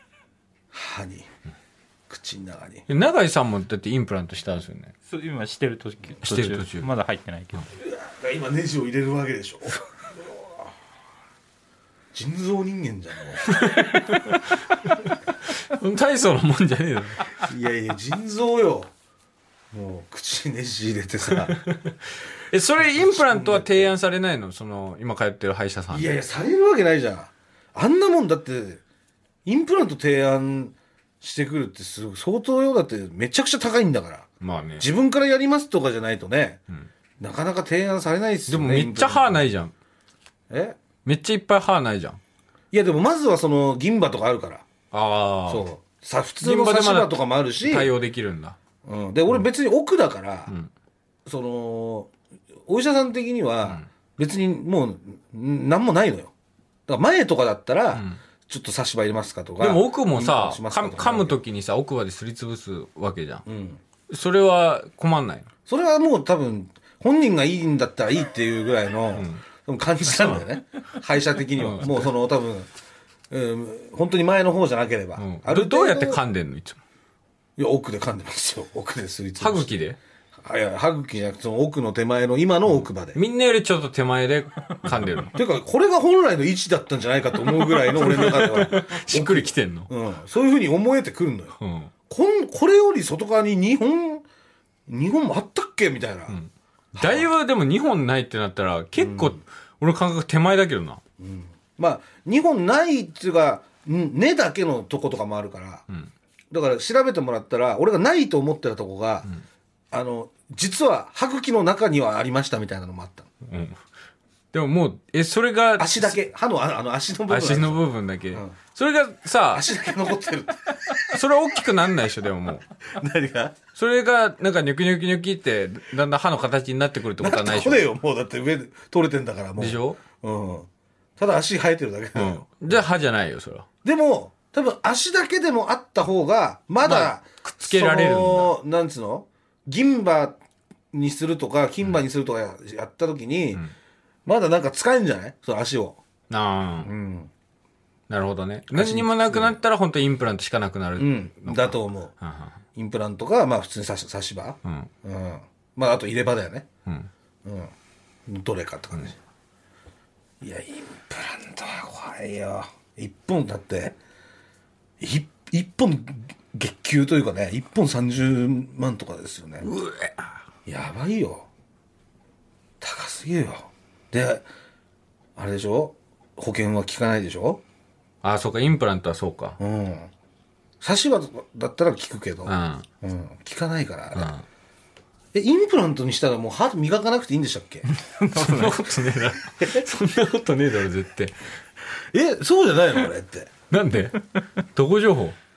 歯に口の中にえ永井さんもだってインプラントしたんですよねそう今してる途中してる途中まだ入ってないけど今ネジを入れるわけでしょ人造人間じゃんも大層なもんじゃねえだろういやいや人造よもう口にネジ入れてさえそれインプラントは提案されないのその今通ってる歯医者さんいにやいやされるわけないじゃんあんなもんだってインプラント提案してくるってすごい相当よだってめちゃくちゃ高いんだからまあね自分からやりますとかじゃないとね、なかなか提案されないっすでよもねめっちゃ歯ないいじゃんえめっちゃいっぱい歯ないじゃんいやでもまずはその銀歯とかあるからああそうさ普通の差し歯とかもあるし対応できるんだうん、で俺別に奥だから、そのお医者さん的には別にもうん何もないのよだから前とかだったら、ちょっと差し歯入れますかとかでも奥もさします噛かむとか噛む時にさ奥歯ですりつぶすわけじゃんうん、それは困んないそれはもう多分本人がいいんだったらいいっていうぐらいの、多分感じなんだよね歯医者的には、もうその多分、うん、本当に前の方じゃなければ、の、あうん、どるどうやってか噛んでんのいつもいや奥で噛んでますよ奥ですりつぶ歯し茎てであいや歯茎じゃなくてその奥の手前の今の奥歯で、みんなよりちょっと手前で噛 んでるのていうか、これが本来の位置だったんじゃないかと思うぐらいの俺の中で は、しっくりきてんのうん、そういうふうに思えてくるのよ。うんこん、これより外側に日本、日本もあったっけみたいな。だいぶでも2本ないってなったら結構、俺の感覚手前だけどなまあ、日本ないっていうか、ん根だけのとことかもあるから、んだから調べてもらったら、俺がないと思ってたとこが、あの、実は歯茎の中にはありましたみたいなのもあったの。うんでももうえそれが足だけ、歯の、あのあの足の部分。足の部分だけ、んそれがさ足だけ残っ てる。それは大きくなんないでしょでももう何がそれがなんかニョキニョキニョキってだんだん歯の形になってくるってことはないでしょ取れよ、もうだって上で取れてんだから、もう。でしょ、うん。ただ足生えてるだけだよ。うん、じゃあ歯じゃないよそれはでも、多分足だけでもあった方が、ままあだ、くっつけられるんだそのなんつうの銀歯にするとか、金歯にするとかややった時に、まだなんか使えんじゃないその足を。ああうん。なるほどね何にもなくなったら本当インプラントしかなくなる、うん。だと思う。はインプラントか、まあ普通に差し差し歯。んはんうん。まああと入れ歯だよね。うんうん。どれかって感じ。いや、インプラントは怖いよ。一本だって、い一本月給というかね、一本30万とかですよね。うえやばいよ。高すぎるよ。で、あれでしょ保険は効かないでしょああそうかインプラントはそうかうん。差し歯だったら効くけど、う、うんん。あ効かないから、あれえ、インプラントにしたらもう歯磨かなくていいんでしたっけそんなことねえだろそんなことねえだろ絶対 え、そうじゃないのあれって。なんでどこ情報